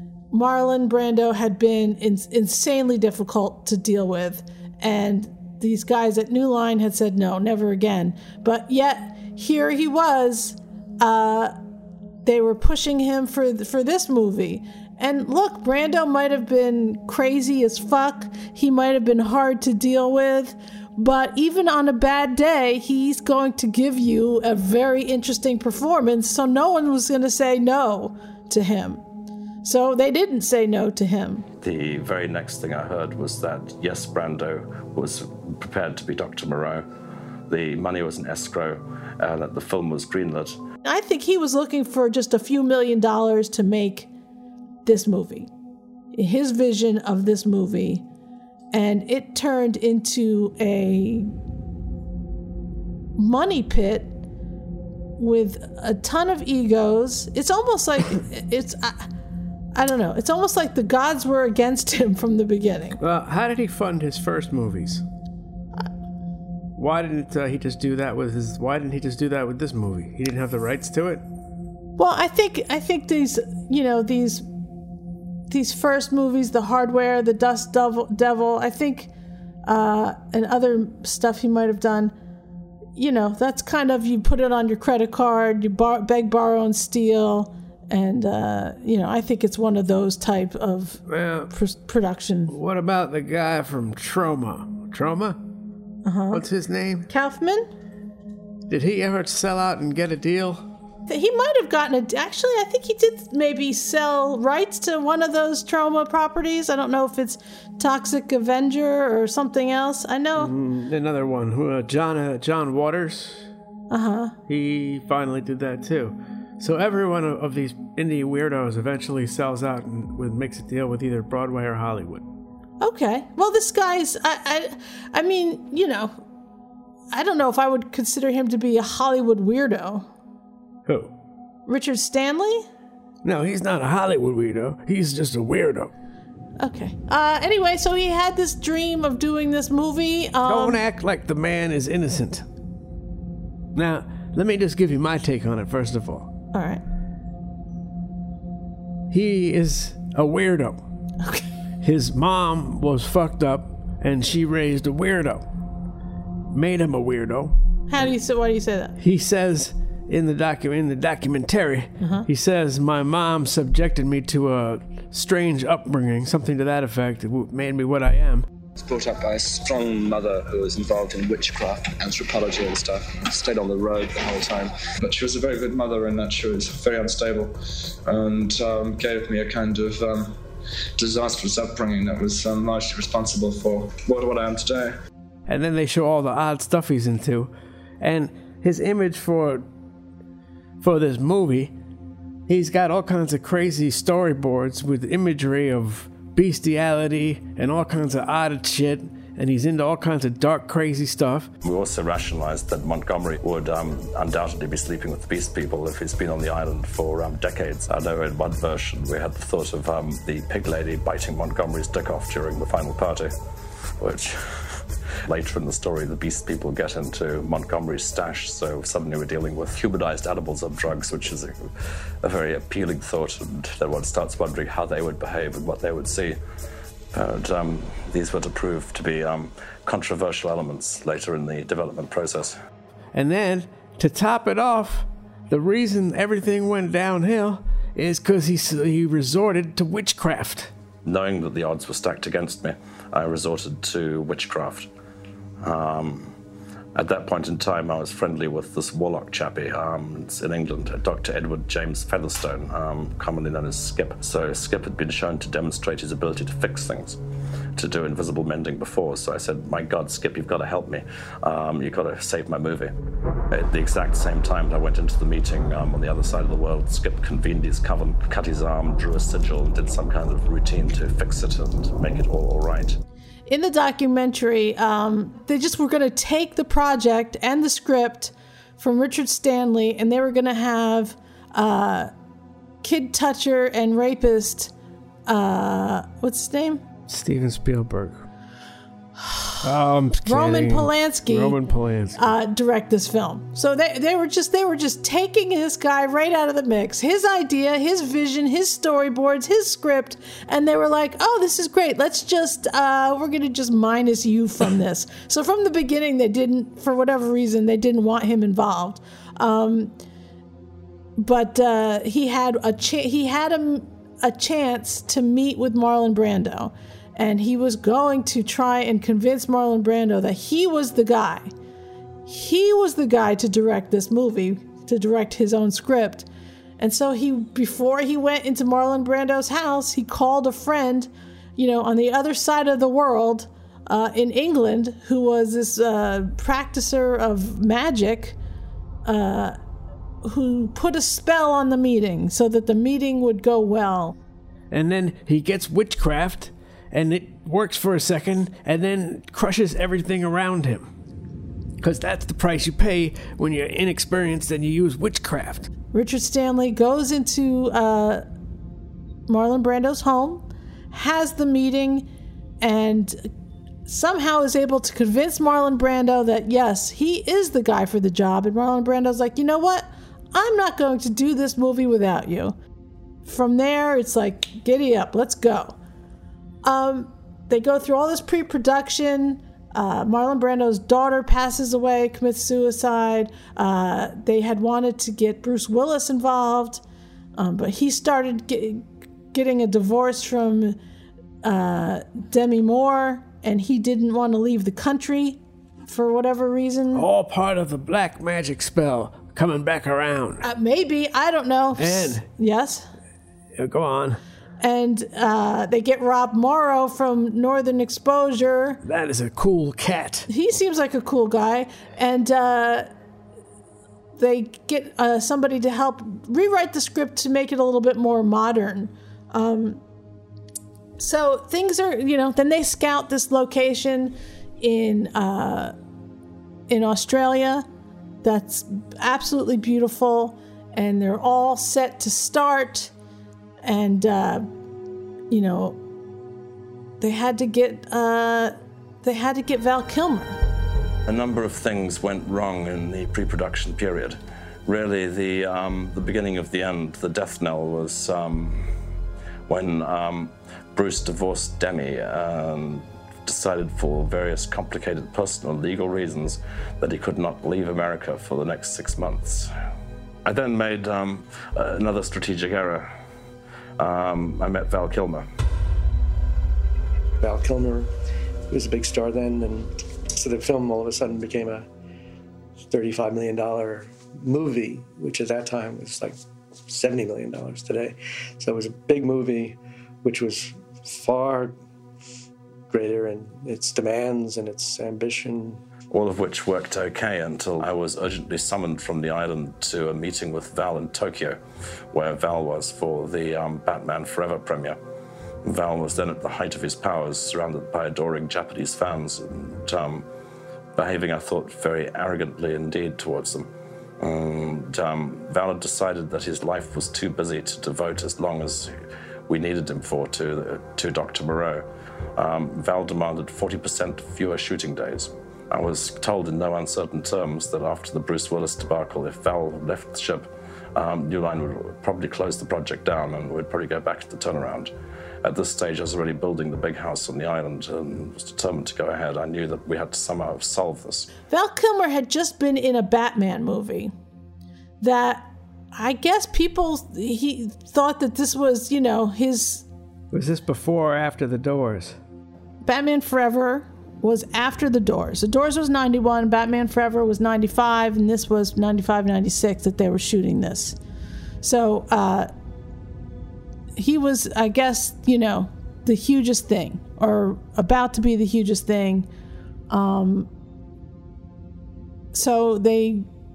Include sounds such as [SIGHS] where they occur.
Marlon Brando had been in, insanely difficult to deal with, and these guys at New Line had said no, never again. But yet here he was. Uh, they were pushing him for for this movie. And look, Brando might have been crazy as fuck. He might have been hard to deal with. But even on a bad day, he's going to give you a very interesting performance. So no one was going to say no to him. So they didn't say no to him. The very next thing I heard was that, yes, Brando was prepared to be Dr. Moreau. The money was in escrow, and that the film was greenlit. I think he was looking for just a few million dollars to make this movie, his vision of this movie, and it turned into a money pit with a ton of egos. It's almost like [LAUGHS] it's. I, I don't know. It's almost like the gods were against him from the beginning. Well, how did he fund his first movies? Why didn't uh, he just do that with his? Why didn't he just do that with this movie? He didn't have the rights to it. Well, I think I think these you know these these first movies, the Hardware, the Dust Devil, Devil I think, uh, and other stuff he might have done. You know, that's kind of you put it on your credit card, you bar- beg, borrow, and steal, and uh, you know I think it's one of those type of Well, pr- production. What about the guy from Troma? Troma? Uh-huh. What's his name? Kaufman? Did he ever sell out and get a deal? He might have gotten a. Actually, I think he did maybe sell rights to one of those Troma properties. I don't know if it's Toxic Avenger or something else. I know. Mm, Another one, who, uh, John uh, John Waters. Uh huh. He finally did that too. So every one of, these indie weirdos eventually sells out and makes a deal with either Broadway or Hollywood. Okay. Well, this guy's. I, I. I mean, you know, I don't know if I would consider him to be a Hollywood weirdo. Who? Richard Stanley. No, he's not a Hollywood weirdo. He's just a weirdo. Okay. Uh, anyway, so he had this dream of doing this movie. Um, Don't act like the man is innocent. Now, let me just give you my take on it first of all. All right. He is a weirdo. His mom was fucked up and she raised a weirdo. Made him a weirdo. How do you say? Why do you say that? He says in the docu- in the documentary, Uh-huh. he says my mom subjected me to a strange upbringing, something to that effect. It made me what I am. Brought up by a strong mother who was involved in witchcraft, and anthropology, and stuff. Stayed on the road the whole time. But she was a very good mother in that she was very unstable and um, gave me a kind of um, disastrous upbringing that was um, largely responsible for what, what I am today. and then they show all the odd stuff he's into and his image for for this movie he's got all kinds of crazy storyboards with imagery of bestiality and all kinds of odd shit and he's into all kinds of dark crazy stuff We also rationalized that Montgomery would um, undoubtedly be sleeping with the Beast People if he's been on the island for um, decades. I know in one version we had the thought of um, the pig lady biting Montgomery's dick off during the final party, which later in the story the Beast People get into Montgomery's stash, so suddenly we're dealing with humanized animals on drugs, which is a, a very appealing thought, and then one starts wondering how they would behave and what they would see. And um, these were to prove to be um, controversial elements later in the development process. and then to top it off the reason everything went downhill is because he, he resorted to witchcraft Knowing that the odds were stacked against me, I resorted to witchcraft. Um, at that point in time, I was friendly with this warlock chappie um, in England, Dr. Edward James Featherstone, um, commonly known as Skip. So Skip had been shown to demonstrate his ability to fix things, to do invisible mending before. So I said, "My God, Skip, you've got to help me. Um, you've got to save my movie." At the exact same time that I went into the meeting um, on the other side of the world, Skip convened his coven, cut his arm, drew a sigil, and did some kind of routine to fix it and make it all all right. In the documentary, um, they just were going to take the project and the script from Richard Stanley, and they were going to have uh, kid toucher and rapist. Uh, what's his name? Steven Spielberg. [SIGHS] I'm Roman. Polanski. Roman Polanski. uh, direct this film. So they, they were just they were just taking this guy right out of the mix. His idea, his vision, his storyboards, his script, and they were like, "Oh, this is great. Let's just uh, we're gonna just minus you from [LAUGHS] this." so from the beginning, they didn't, for whatever reason, they didn't want him involved. Um, but uh, he had a cha- he had a, a chance to meet with Marlon Brando, and he was going to try and convince Marlon Brando that he was the guy. He was the guy to direct this movie, to direct his own script. And so he before he went into Marlon Brando's house, he called a friend, you know, on the other side of the world uh, in England, who was this uh, practicer of magic. Uh, who put a spell on the meeting so that the meeting would go well. and then he gets witchcraft and it works for a second and then crushes everything around him because that's the price you pay when you're inexperienced and you use witchcraft Richard Stanley goes into uh, Marlon Brando's home, has the meeting, and somehow is able to convince Marlon Brando that yes, he is the guy for the job. And Marlon Brando's like, you know what? I'm not going to do this movie without you. From there, it's like, giddy up, let's go. Um, they go through all this pre production. Uh, Marlon Brando's daughter passes away, commits suicide. Uh, they had wanted to get Bruce Willis involved, um, but he started get, getting a divorce from uh, Demi Moore, and he didn't want to leave the country for whatever reason. all part of the black magic spell coming back around. Uh, maybe I don't know. And- yes, go on. And uh, they get Rob Morrow from Northern Exposure. That is a cool cat. He seems like a cool guy, and uh, they get uh, somebody to help rewrite the script to make it a little bit more modern. Um, so things are, you know, then they scout this location in uh, in Australia. That's absolutely beautiful, and they're all set to start. And uh, you know, they had to get uh, they had to get Val Kilmer. A number of things went wrong in the pre-production period. Really, the um, the beginning of the end, the death knell was um, when um, Bruce divorced Demi and decided for various complicated personal legal reasons that he could not leave America for the next six months. I then made um, another strategic error. Um, I met Val Kilmer. Val Kilmer was a big star then, and so the film all of a sudden became a $35 million movie, which at that time was like $70 million today. So it was a big movie, which was far greater in its demands and its ambition. All of which worked okay until I was urgently summoned from the island to a meeting with Val in Tokyo, where Val was for the um, Batman Forever premiere. Val was then at the height of his powers, surrounded by adoring Japanese fans and um, behaving, I thought, very arrogantly indeed towards them. And um, Val had decided that his life was too busy to devote as long as we needed him for to, to Dr. Moreau. Um, Val demanded 40% fewer shooting days. I was told in no uncertain terms that after the Bruce Willis debacle, if Val left the ship, um, New Line would probably close the project down and we'd probably go back to the turnaround. At this stage, I was already building the big house on the island and was determined to go ahead. I knew that we had to somehow solve this. Val Kilmer had just been in a Batman movie that I guess people he thought that this was, you know, his Was this before or after the doors? Batman Forever was after the Doors. The Doors was 91, Batman Forever was 95, and this was 95, 96 that they were shooting this. So, uh, he was, I guess, you know, the hugest thing, or about to be the hugest thing. Um, so they